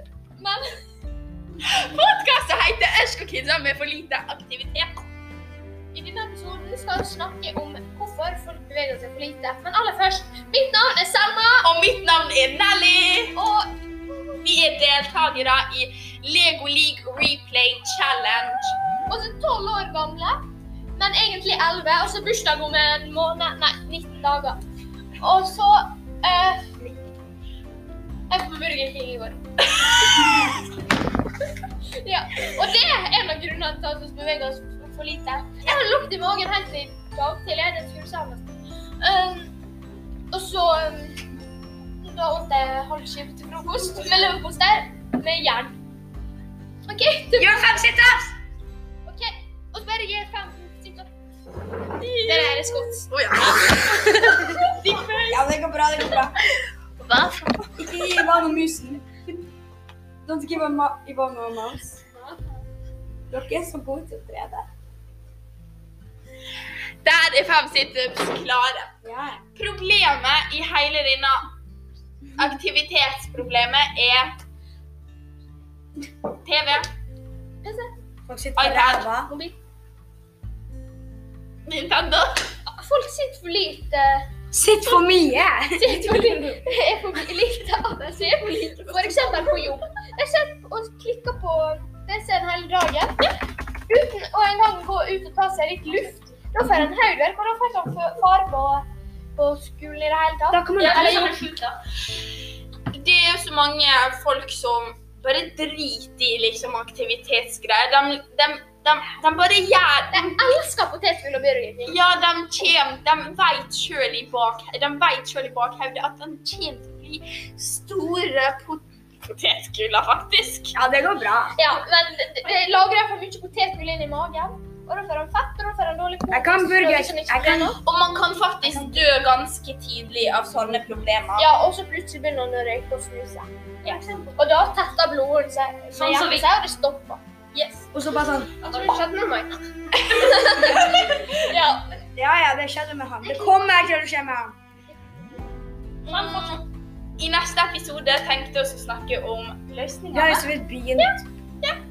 Men podkastet heter Ørsk og kidsa med for lite aktivitet. i denne episoden skal vi snakke om hvorfor folk beveger seg for lite. Men aller først, mitt navn er Selma, Og mitt navn er Nelly. og Vi er deltakere i Lego League Replay Challenge. også 12 år gamle. Men egentlig 11, og så bursdag om en måned Nei, 19 dager. Og så eh, Jeg var på Burger King i går. ja, og det er en av grunnene til at vi beveger oss for lite. Jeg har lukt i magen helt til i dag til jeg er skulle sammen. Um, og så um, Da åt jeg halv skive til frokost med leverpostei med jern. OK, det Gjør fem situps! Ok, og så bare gjør fem situps. Det er det skott. Å ja. Ja, det går bra. det går bra. Hva for Ikke gi Ivano musen. Don't give Ma- Ivano a mouse. Dere er så gode til å tre det. Der er fem situps klare. Ja. Problemet i hele denne aktivitetsproblemet er TV. PC, Folk sitter på iPad. ræva. mobil. Nintendo. Ah, Folk sitter for lite. Sitt for mye! Sitter for lite. Er for lite av det sin. For eksempel på jobb. Jeg sitter og klikker på PC-en hele dagen. Uten å engang gå ut og ta seg litt luft. Da får jeg en haugverk, og da får jeg ikke fare på, på skolen i det hele tatt. Da kan man Ja, ja, eller jo. sånn er sjukt, da. Det er så mange folk som bare driter i liksom aktivitetsgreier. De, de, de, de bare gjør de, Jeg elsker potetgull og Burger King. Ja, de kommer De vet sjøl i bak- de vet selv i bakhodet at de kommer til å bli store pot potetguller, faktisk. Ja, det går bra. Ja, men det, det lager jeg for mye potetgull inn i magen. Og da får han fett, og da får han dårlig kokos. Jeg kan burger. og det ikke Jeg kan blir noe. Og man kan faktisk dø ganske tidlig av sånne problemer. Ja, og så plutselig begynner han å røyke og snuse. For eksempel. Og da tetter blodåren seg, med Sånn som vi- hjernen seg, og det stopper. Yes. Og så bare sånn Jeg tror det skjedde med meg. ja. Ja ja, det skjedde med han. Det kommer til å skje med han. Sånn, fortsatt. Mm. I neste episode tenkte vi å snakke om Vi har løsninger. jo så vidt begynt.